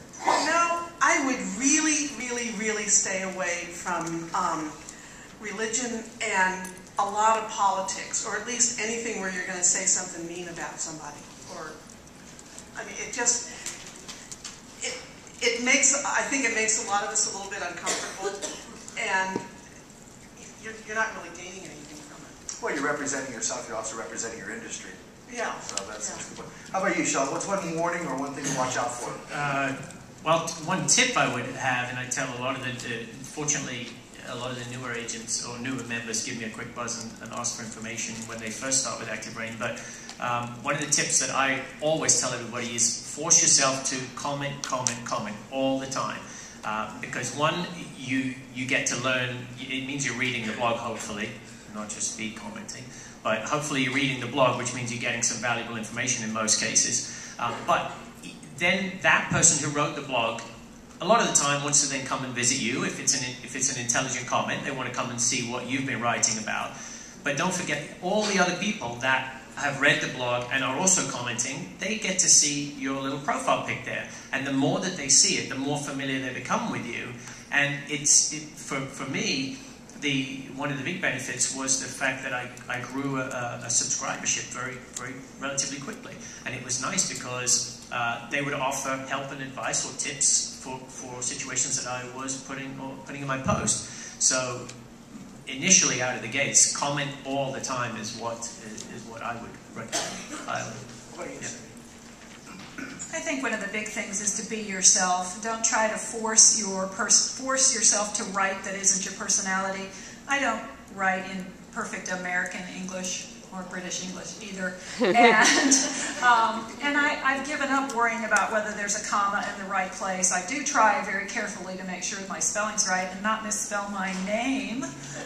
No, I would really, really, really stay away from um, religion and a lot of politics, or at least anything where you're going to say something mean about somebody. Or, I mean, it just, it, it makes, I think it makes a lot of us a little bit uncomfortable, and you're, you're not really gaining anything from it. Well, you're representing yourself, you're also representing your industry. Yeah. So that's Yeah. a good. How about you, Sean? What's one warning or one thing to watch out for? Uh, well, one tip I would have, and I tell a lot of the, the fortunately, a lot of the newer agents or newer members give me a quick buzz and, and ask for information when they first start with ActiveRain. But um, one of the tips that I always tell everybody is force yourself to comment, comment, comment all the time. Uh, because one, you you get to learn. It means you're reading the blog, hopefully, not just speed commenting. But hopefully, you're reading the blog, which means you're getting some valuable information in most cases. Um, but then that person who wrote the blog, a lot of the time wants to then come and visit you. If it's an if it's an intelligent comment, they want to come and see what you've been writing about. But don't forget all the other people that have read the blog and are also commenting. They get to see your little profile pic there, and the more that they see it, the more familiar they become with you. And it's it, for for me. The, one of the big benefits was the fact that I, I grew a, a, subscribership very, very relatively quickly. And it was nice because uh, they would offer help and advice or tips for, for situations that I was putting or putting in my post. So initially out of the gates, comment all the time is what is, is what I would recommend. I would, What do you Yeah. I think one of the big things is to be yourself. Don't try to force your pers- force yourself to write that isn't your personality. I don't write in perfect American English or British English either, and um, and I, I've given up worrying about whether there's a comma in the right place. I do try very carefully to make sure my spelling's right and not misspell my name,